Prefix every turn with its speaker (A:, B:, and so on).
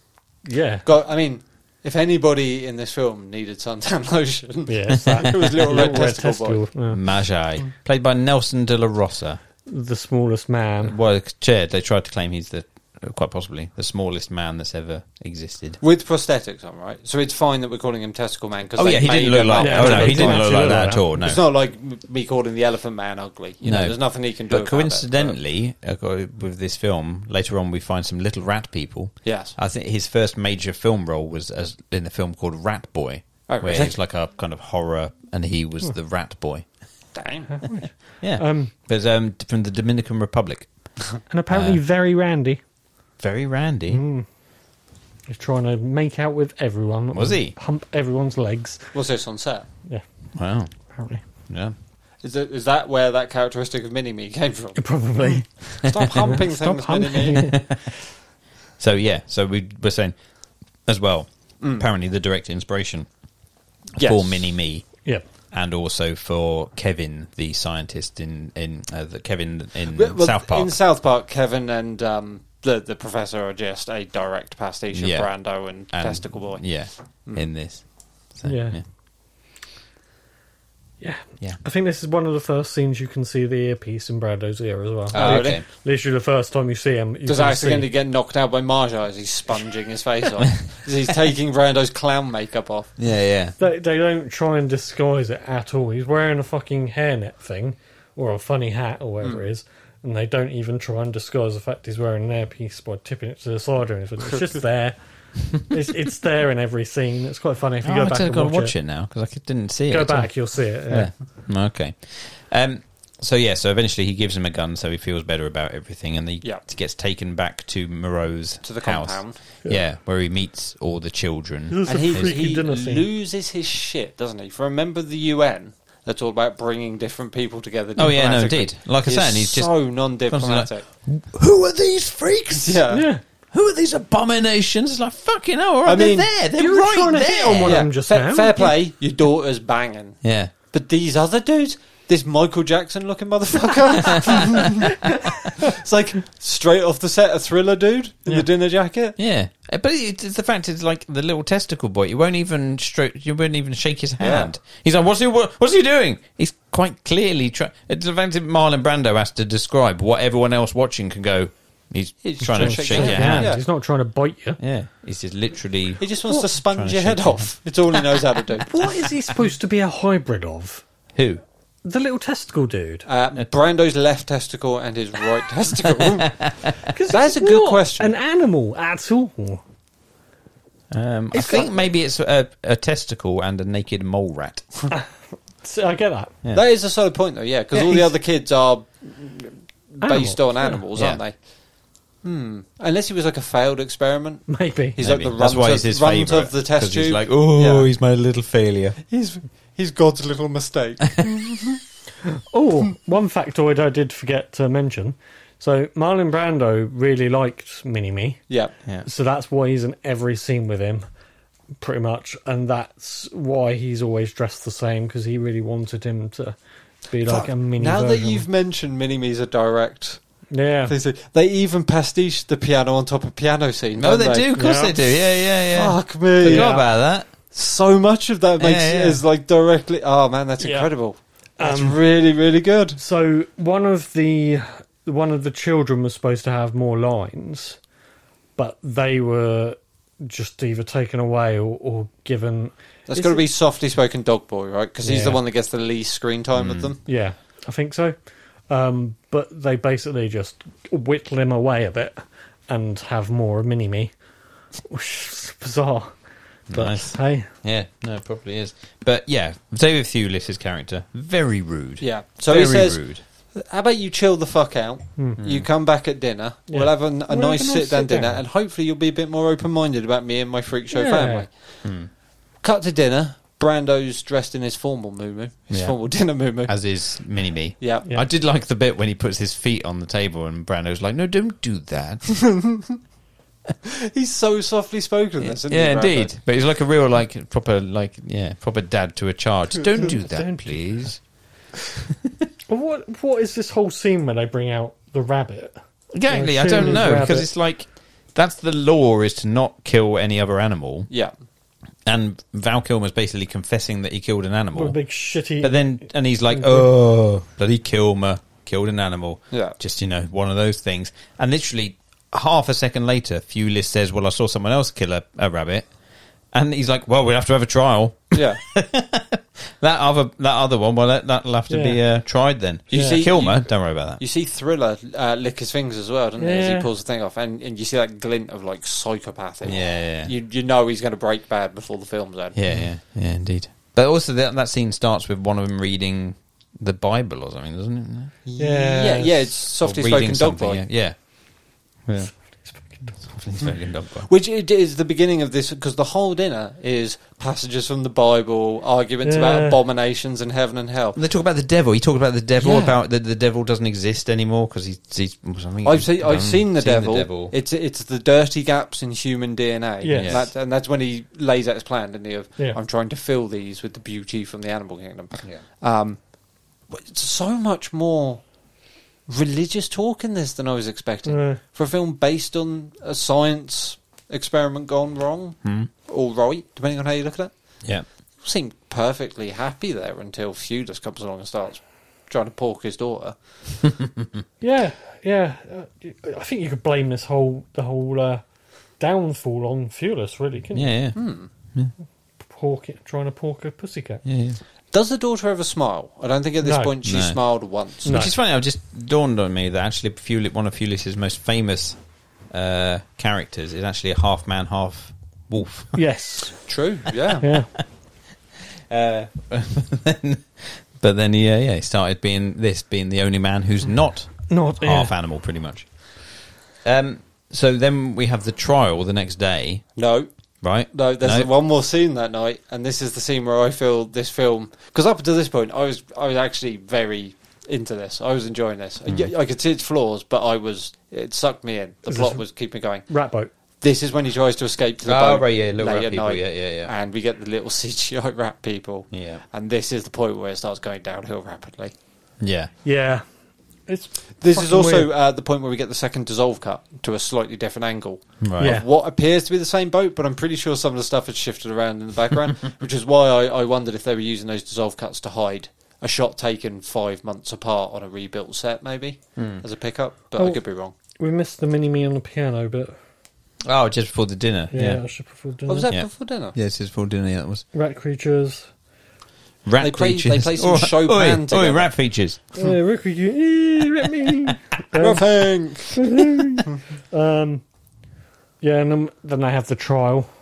A: yeah.
B: God, I mean, if anybody in this film needed suntan lotion,
A: Yeah, it's that
B: it was Little Red
A: little red
B: Testicle Boy.
A: testicle.
C: Hmm.
A: Yeah.
C: Magi, played by Nelson de la Rosa.
A: The smallest man.
C: Well, Chad, they tried to claim he's the quite possibly the smallest man that's ever existed.
B: With prosthetics on, right? So it's fine that we're calling him Testicle Man because
C: Oh yeah, he didn't look like.
A: Yeah,
C: oh
A: they
C: no, he
A: made him
C: didn't
A: look
C: look
A: like
C: like
A: that.
C: that at all. No.
B: It's not like m- me calling the Elephant Man ugly. You know,
C: No.
B: there's nothing he can do.
C: But
B: about it,
C: coincidentally, uh, co- with this film, later on we find some little rat people.
B: Yes.
C: I think his first major film role was as in the film called Rat Boy,
B: Oh,
C: where
B: really?
C: it's like a kind of horror, and he was the Rat Boy.
B: but- Damn.
C: Yeah,
A: Um,
C: but um, from the Dominican Republic,
A: And apparently very randy.
C: very randy.
A: He's trying to make out with everyone.
C: Was he?
A: Hump everyone's legs.
B: Was this on set?
A: Yeah,
C: Wow.
A: apparently.
C: Yeah.
B: Is that, is that where that characteristic of Mini Me came from?
A: Probably.
B: Stop humping
A: Stop
B: things, Mini Me.
A: humping.
C: So yeah, so we were saying as well. Apparently, the direct inspiration
B: Hmm. Yes.
C: for Mini Me
A: yeah.
C: and also for Kevin, the scientist in in uh, the Kevin in
B: Well, well,
C: South Park.
B: In South Park, Kevin and um, the the professor are just a direct pastiche of
C: Yeah.
B: Brando and,
C: And-
B: Testicle Boy.
C: Yeah,
B: Hmm.
C: in this. So,
A: Yeah.
C: yeah.
A: Yeah.
C: Yeah.
A: I think this is one of the first scenes you can see the earpiece in Brando's ear as well.
B: Oh,
C: Okay.
B: really?
A: Literally the first time you see him. You
B: Does
A: can
B: accidentally
A: see-
B: get knocked out by Marja as he's sponging his face off? As he's taking Brando's clown makeup off.
C: Yeah, yeah.
A: They, they don't try and disguise it at all. He's wearing a fucking hairnet thing, or a funny hat, or whatever
B: Hmm.
A: it is, and they don't even try and disguise the fact he's wearing an earpiece by tipping it to the side or anything. It's just there. it's, it's there in every scene. It's quite funny if you
C: Oh,
A: go
C: I
A: back
C: didn't
A: and
C: go
A: watch,
C: and watch
A: it.
C: it, now because I c- didn't see it.
A: Go
C: at all.
A: back, you'll see it. Yeah.
C: Yeah. Okay. Um, so yeah, so eventually he gives him a gun, so he feels better about everything, and he
B: Yeah.
C: gets taken back to Moreau's
B: To the
C: house.
B: compound.
C: Yeah. where he meets all the children.
A: This is
B: and
A: a
B: he,
A: freaky
B: he
A: dinner scene.
B: loses his shit, doesn't he? If you remember the UN, that's all about bringing different people together.
C: Oh, yeah, no,
B: diplomatically.
C: indeed. Like I
B: He
C: said,
B: is
C: and he's just
B: so non-diplomatic.
C: constantly Who are these freaks?
B: yeah.
A: yeah.
C: Who are these abominations? It's like fucking hell! All right,
B: I mean,
C: they're there. They're
A: you were
C: right
A: trying to
C: there.
A: hit on one of
B: Yeah.
A: them just
B: fair,
A: now.
B: fair play. Your daughter's banging,
C: yeah.
B: but these other dudes, this Michael Jackson looking motherfucker, it's like straight off the set of Thriller, dude, in the dinner jacket.
C: Yeah, Uh, but it- it's the fact is like the little testicle boy. You won't even stroke. You won't even shake his hand. He's like, "What's he? What, what's he doing?" He's quite clearly trying. It's the fact that Marlon Brando has to describe what everyone else watching can go. He's,
B: He's
C: trying, to shake your
B: his
C: hand.
B: Yeah.
A: He's not trying to bite you.
C: Yeah. he's just literally.
B: He just wants to
C: Trying
B: sponge
C: to
B: your head
C: shake your
B: off. It's all he knows how to do.
A: What is he supposed to be a hybrid of?
C: Who?
A: The little testicle dude.
B: Uh, Brando's left testicle and his right testicle.
A: That's
B: a good question.
A: An animal at all?
C: Um, I
A: It's
C: think
A: got-
C: maybe it's a, a testicle and a naked mole rat.
A: So I get that.
C: Yeah.
B: That is a solid point, though, yeah, because
A: Yeah,
B: all the
A: he's-
B: other kids are
A: Animals,
B: based on
A: yeah.
B: animals, aren't
C: Yeah.
B: they? Hmm. Unless he was like a failed experiment.
A: Maybe.
B: He's
C: Maybe.
B: like the
C: That's
B: runt,
C: why
B: of,
C: he's his
B: runt
C: favourite.
B: of the test
C: 'cause he's
B: tube.
C: like, oh,
B: Yeah.
C: he's my little failure.
B: he's he's God's little mistake.
A: oh, one factoid I did forget to mention. So Marlon Brando really liked Mini Me,
B: yeah,
A: so that's why he's in every scene with him, pretty much, and that's why he's always dressed the same because he really wanted him to be like a mini.
B: now that
A: version.
B: you've mentioned Mini Me's a direct,
A: yeah,
B: they, say- they even pastiche the piano on top of piano scene.
C: No,
B: don't
C: they do. Of course
A: Yeah.
C: they do. Yeah, yeah, yeah.
B: Fuck me!
C: Forgot about that.
B: So much of that makes
C: Yeah, yeah.
B: is like directly. Oh man, that's
A: Yeah. Um,
B: incredible. That's really really good.
A: So one of the one of the children was supposed to have more lines, but they were just either taken away or, or given.
B: That's
A: Is
B: got to
A: it-
B: be softly spoken dog boy, right? Because he's the
A: Yeah.
B: one that gets the least screen time of them.
A: Yeah, I think so. Um, but they basically just whittle him away a bit and have more of Mini Me, which is bizarre. But
C: Nice.
A: hey,
C: Yeah, no, it probably is. But yeah, David Thewlis's character very rude.
B: Yeah. So
C: very
B: he says,
C: rude.
B: "How about you chill the fuck out? You come back at dinner.
A: Yeah.
B: We'll have an, a
A: We'll
B: nice
A: have a nice
B: sit down
A: sit-down.
B: dinner, and hopefully you'll be a bit more open minded about me and my freak show
A: Yeah.
B: family." Hmm. Cut to dinner. Brando's dressed in his formal moo his
C: Yeah.
B: formal dinner moo
C: as is Mini Me.
B: Yeah.
A: Yeah.
C: I did like the bit when he puts his feet on the table and Brando's like, "No, don't do that."
B: He's so softly spoken. This, isn't
C: yeah,
B: he, Brando?
C: indeed. But he's like a real, like proper, like yeah, proper dad to a child. Don't do that, please.
A: Well, what what is this whole scene where they bring out the rabbit?
C: Exactly.
A: Yeah,
C: I don't
A: soon as
C: know because
A: rabbit.
C: it's like that's the law is to not kill any other animal,
B: Yeah.
C: and Val Kilmer's basically confessing that he killed an animal.
A: With a big shitty.
C: But then, and he's like, "Oh, bloody Kilmer killed an animal."
B: Yeah.
C: just you know, one of those things. And literally, half a second later, Fulis says, "Well, I saw someone else kill a, a rabbit," and he's like, "Well, we'll have to have a trial."
B: Yeah.
C: That other, that other one, well, that, that'll have to be
A: Yeah.
C: uh, tried then.
B: You see-
C: Kilmer,
B: you-
C: don't worry about
B: You
C: that.
B: see Thriller uh, lick his fingers as well, doesn't he? As he
A: Yeah.
B: pulls the thing off, and, and you see that glint of like psychopathy.
C: Yeah, yeah, yeah.
B: You you know he's going to break bad before the film's out.
C: yeah, yeah, yeah, indeed. But also, that, that scene starts with one of them reading the Bible or something, doesn't it?
A: yeah,
B: yeah, yeah. It's softly
C: Or reading
B: spoken dog
C: something,
B: boy.
C: Yeah, yeah. Yeah. Flintstone dogpile.
B: Which it is the beginning of this because the whole dinner is passages from the Bible, arguments about
A: Yeah.
B: abominations and heaven and hell.
C: And they talk about the devil. He talked about the devil,
B: Yeah.
C: about that the devil doesn't exist anymore because he's, he's something.
B: I've seen,
C: Um,
B: I've seen, the, devil.
C: devil.
B: It's it's the dirty gaps in human DNA.
A: Yes.
B: That- and that's when he lays out his plan, doesn't he? Of
A: Yeah.
B: I'm trying to fill these with the beauty from the animal kingdom. Yeah. Um, but it's so much more religious talk in this than I was expecting
A: Yeah.
B: for a film based on a science experiment gone wrong, all right, depending on how you look at it.
C: yeah.
B: Seemed perfectly happy there until Feudas comes along and starts trying to pork his daughter.
A: Yeah, yeah. Uh, I think you could blame this whole the whole uh, downfall on Fearless, really, couldn't you?
C: Yeah, yeah.
B: Hmm.
A: Pork it, trying to pork a pussycat.
C: yeah, yeah.
B: Does the daughter ever smile? I don't think at this
A: No.
B: point she
C: No.
B: smiled once.
A: No.
C: Which is funny. It just dawned on me that actually Fulis, one of Fulis's most famous uh, characters is actually a half man, half wolf.
A: Yes.
B: True, yeah.
A: Yeah.
C: But then, yeah, yeah, he started being this, being the only man who's not
A: Not yeah.
C: half animal, pretty much. Um, so then we have the trial the next day,
B: No,
C: right?
B: no, there's one more scene that night, and this is the scene where I feel this film. Because up until this point, I was I was actually very into this. I was enjoying this.
C: Mm.
B: Yeah, I could see its flaws, but I was it sucked me in. The
A: Is
B: plot
A: this-
B: was keeping going.
A: Rat boat.
B: This is when he tries to escape to the
C: Oh,
B: boat.
C: right, yeah, little
B: late
C: rat
B: at
C: people,
B: night,
C: yeah, yeah, yeah.
B: And we get the little CGI rat people.
C: Yeah.
B: And this is the point where it starts going downhill rapidly.
C: Yeah.
A: Yeah. It's
B: This is
A: fucking
B: also
A: weird.
B: uh, the point where we get the second dissolve cut to a slightly different angle.
C: Right.
A: Yeah.
B: of what appears to be the same boat, but I'm pretty sure some of the stuff had shifted around in the background, which is why I, I wondered if they were using those dissolve cuts to hide a shot taken five months apart on a rebuilt set, maybe
C: Hmm.
B: as a pickup. But I
A: Oh.
B: could be wrong.
A: we missed the mini me on the piano bit.
C: Oh, just before the dinner.
A: Yeah,
C: Yeah.
A: I should prefer doing
B: What was
A: that.
B: that
C: Yeah.
B: before dinner?
C: Yeah, it's just before dinner. Yeah, that was
A: Rat creatures.
C: rat
B: They play- they
C: features.
B: play some
C: Oi,
B: Chopin
C: oi,
B: together.
C: Oi, rat features.
A: yeah, rat creature. Eh, rat me. Um,
B: Nothing.
A: um, yeah, and then, then they have the trial.